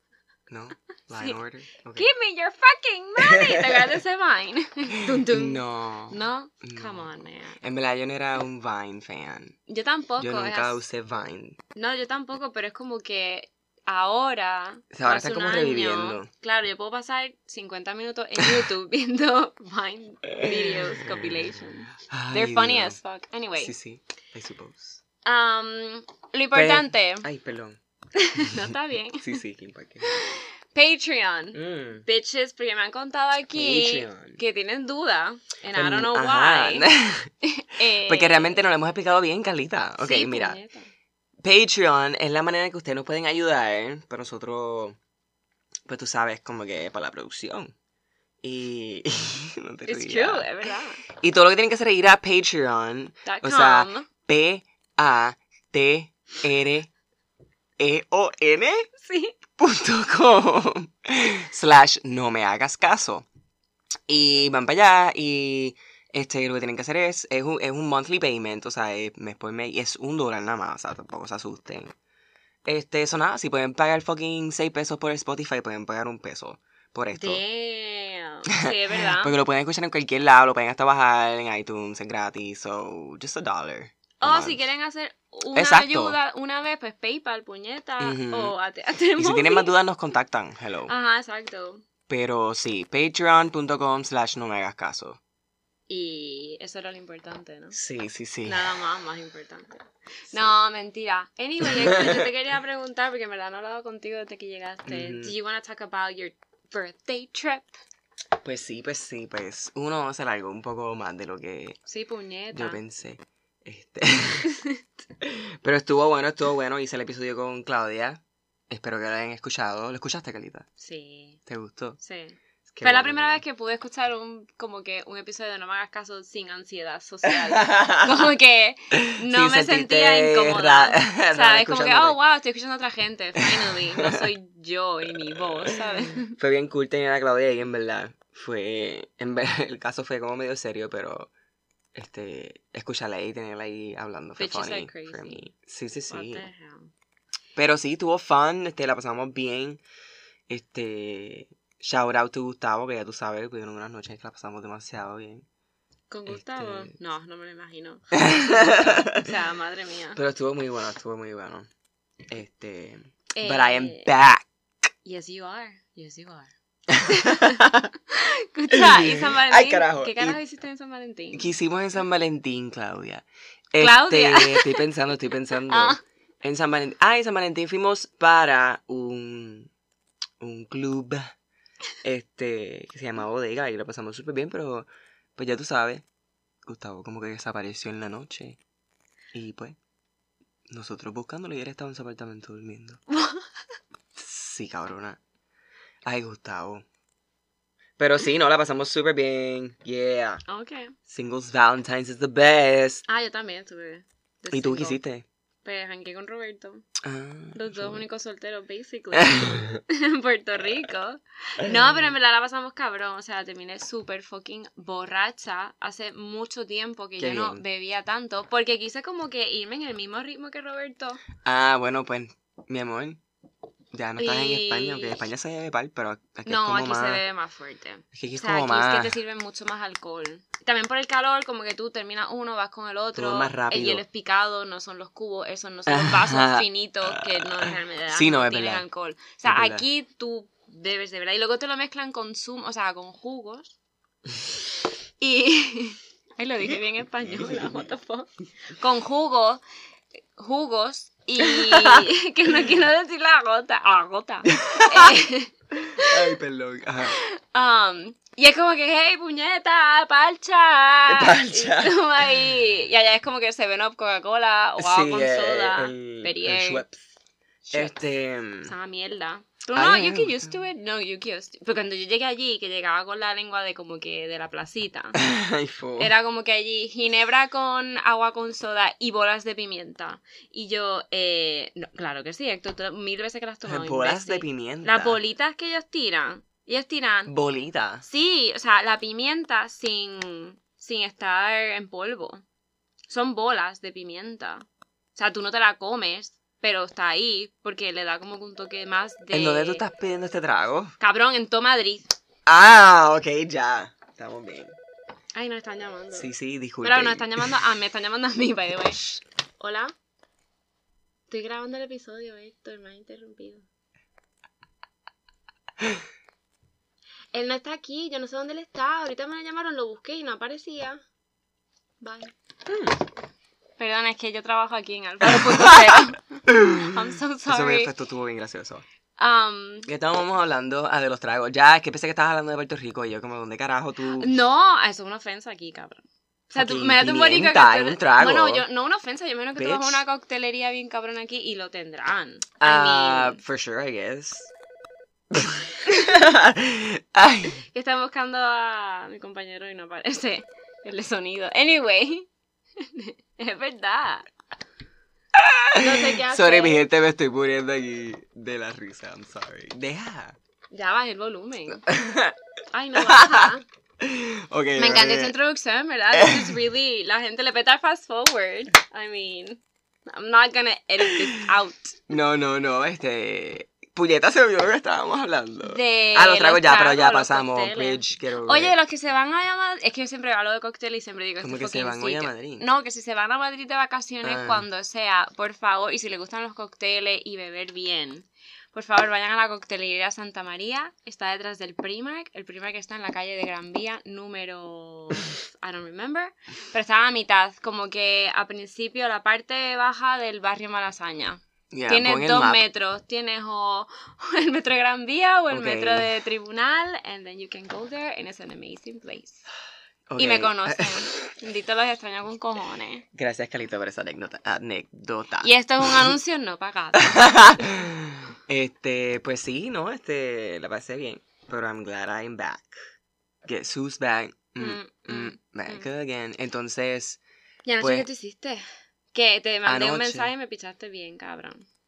¿No? Line Sí. order. Ok. Give me your fucking money. ¿Te acuerdas de ese Vine? Dun, dun. No. No? No. Come on, man. En verdad, yo no era un Vine fan. Yo tampoco. Yo es nunca as- usé Vine. No, yo tampoco, pero es como que ahora. O sea, ahora hace está un como año, reviviendo. Claro, yo puedo pasar 50 minutos en YouTube viendo Vine videos, compilations. Ay, They're funny Dios. as fuck. Anyway, Sí, sí. I suppose. um, lo importante. Ay, perdón. no está bien. Sí, sí, qué empaque. Patreon. Mm. Bitches, porque me han contado aquí Patreon. que tienen duda. And I Em, don't know ajá. why. Eh, Porque realmente no lo hemos explicado bien, Carlita. Ok, sí, pues. mira. puñeta. Patreon es la manera en que ustedes nos pueden ayudar, pero nosotros, pues tú sabes, como que para la producción. Y. no te It's rías. true, es verdad. Y todo lo que tienen que hacer es ir a Patreon, Dot O sea, com. P-A-T-R-E-O-N. E sí. com slash no me hagas caso y van para allá y este lo que tienen que hacer es es un, es un monthly payment o sea es mes por mes y es un dólar nada más o sea tampoco se asusten este eso nada si pueden pagar fucking 6 pesos por Spotify pueden pagar un peso por esto Pues, Damn. Sí, es verdad. porque lo pueden escuchar en cualquier lado lo pueden hasta bajar en iTunes es gratis so just a dollar O a si month. quieren hacer una Exacto. ayuda una vez, pues PayPal, puñeta. Ujú. O a, te- a y si Temovi. tienen más dudas nos contactan hello Ajá, exacto. pero sí patreon.com slash no me hagas caso Y eso era lo importante, ¿no? Sí, sí, sí. Nada más, más importante. No, mentira. Anyway, es que yo te quería preguntar, porque en verdad no he hablado contigo desde que llegaste. Ujú. Do you want to talk about your birthday trip? Pues sí, pues sí, pues uno se largó un poco más de lo que Sí, yo puñeta. pensé. Este. Pero estuvo bueno, estuvo bueno. Hice el episodio con Claudia. Espero que lo hayan escuchado. ¿Lo escuchaste, Calita? sí, ¿Te gustó? sí. Qué Fue la bueno primera vez que pude escuchar un, como que un episodio de No me hagas caso sin ansiedad social. Como que no Sí, me sentiste sentía incómoda. ra- O sea, rara es como que, oh, escuchándote. wow, estoy escuchando a otra gente, finally. No soy yo y mi voz, ¿sabes? Fue bien cool tener a Claudia ahí, en verdad. Fue. En ver- el caso fue como medio serio, pero. Este. Escucharla ahí y tenerla ahí hablando fue Bitches funny. are for crazy. me. Sí, sí, sí. What the hell. Pero sí, tuvo fun, este, la pasamos bien. Este, shout out to Gustavo, que ya tú sabes, tuvieron unas noches que la pasamos demasiado bien. ¿Con Gustavo? Este- No, no me lo imagino. O sea, madre mía. Pero estuvo muy bueno, estuvo muy bueno. Este, Eh, but I am back. Yes, you are. Yes, you are. Escucha, ¿y San Valentín? Ay, carajo, ¿Qué y- carajo hiciste en San Valentín? ¿Qué hicimos en San Valentín, Claudia? Este, Claudia. Estoy pensando, estoy pensando. Ah. En San Valentín. Ah, en San Valentín fuimos para un, un club este, que se llama Bodega y lo pasamos súper bien, pero pues ya tú sabes, Gustavo como que desapareció en la noche. Y pues, nosotros buscándolo y él estaba en su apartamento durmiendo. sí, cabrona. Ay, Gustavo. Pero sí, no, la pasamos súper bien. Yeah. Ah, Ok. Singles Valentine's is the best. Ah, yo también estuve. de ¿Y tú single. qué hiciste? Pues jangué con Roberto. Ah, Los dos yo- únicos solteros, basically. en Puerto Rico. No, pero en verdad la pasamos cabrón. O sea, terminé súper fucking borracha. Hace mucho tiempo que yo Qué no bien. bebía tanto. Porque quise como que irme en el mismo ritmo que Roberto. Ah, bueno, pues, mi amor, ya no estás en España, aunque en Y- España se bebe pal, pero aquí es no, como aquí más... se bebe más fuerte. Es que aquí O es sea, aquí como más... es que te sirven mucho más alcohol. También por el calor, como que tú terminas uno, vas con el otro. Todo más rápido. El hielo es picado, no son los cubos, esos no son los vasos Ajá. finitos que no realmente Sí, no, es tienen verdad. alcohol. O sea, Es verdad. aquí tú bebes de verdad. Y luego te lo mezclan con zumo, o sea, con jugos. Y. Ay, lo dije bien en español, la what the fuck. Con jugos, jugos. Y que no quiero decir la gota, ah, gota. Eh, Ay, perdón. Ajá. Um, y es como que, hey, puñeta, parcha. Parcha. Y, tú ahí, y allá es como que se ven up Coca-Cola o agua Sí, con eh, soda. el, el Perrier. Schweppes. Shit. Este. Esa mierda. Pero Ay, no, a mí you me get gusta. used to it. No, you get used to it. Pero cuando yo llegué allí, que llegaba con la lengua de como que de la placita, Ay, fo. era como que allí ginebra con agua con soda y bolas de pimienta. Y yo, eh, no, claro que sí, Héctor, tú mil veces que las has tomado. Bolas de imbécil. pimienta. Las bolitas que ellos tiran, ellos tiran, Bolitas. sí, o sea, la pimienta sin, sin estar en polvo. Son bolas de pimienta. O sea, tú no te la comes, pero está ahí porque le da como que un toque más de... ¿En dónde tú estás pidiendo este trago? Cabrón, en todo Madrid. Ah, ok, ya. Estamos bien. Ay, nos están llamando. Sí, sí, disculpe. Pero nos están llamando a... Me están llamando a mí, by the way. Hola. Estoy grabando el episodio, Héctor. Me ha interrumpido. Él no está aquí. Yo no sé dónde él está. Ahorita me lo llamaron, lo busqué y no aparecía. Bye. Perdón, es que yo trabajo aquí en Alfaro.0. I'm so Eso me sorry. esto estuvo bien gracioso. Um, Ya estábamos hablando ah, de los tragos. Ya, es que pensé que estabas hablando de Puerto Rico y yo como, ¿dónde carajo tú? Mm, No, eso es una ofensa aquí, cabrón. O sea, tú Fucking me das un borico pimienta, que es tú- un trago. Bueno, yo, no una ofensa, yo menos que tú vas a Bitch. una coctelería bien cabrón aquí y lo tendrán. I Ah, mean, for sure, I guess. Ay, que están buscando a mi compañero y no aparece el de sonido. Anyway, es verdad. No sé qué hacer. sorry, mi gente, me estoy muriendo aquí de la risa. I'm sorry. Deja. Ya baja el volumen. Ay, no baja. Ok, Me encanta bebé. esa introducción, ¿verdad? This is really... La gente le peta fast forward. I mean... I'm not gonna edit this out. No, no, no, este. Puñeta se me olvidó lo que estábamos hablando. De ah, los tragos ya, pero ya tragos, los pasamos. cócteles. Bridge, quiero. ver. Oye, los que se van a Madrid, es que yo siempre hablo de cóctel y siempre digo ¿Cómo este que se fucking van hoy a sitio. Madrid? No, que si se van a Madrid de vacaciones Ah. cuando sea, por favor, y si les gustan los cócteles y beber bien, por favor vayan a la coctelería Santa María, está detrás del Primark, el Primark está en la calle de Gran Vía número I don't remember, pero está a la mitad, como que a principio la parte baja del barrio Malasaña. Ya, pon Tienes el dos map. metros. Tienes o, o el metro de Gran Vía o el Ok. metro de Tribunal. And then you can go there and it's an amazing place. Y me Ok. conocen. Bendito los extraño con cojones. Gracias, Calito, por esa anécdota. anécdota. Y esto es un anuncio no pagado. este, pues sí, no, este, la pasé bien. Pero I'm glad I'm back. Get Sue's back. Mm, Mm, mm, mm, back again. Entonces, Y anoche, Pues- ¿qué tú hiciste? Que te mandé un Anoche. mensaje y me pichaste bien, cabrón.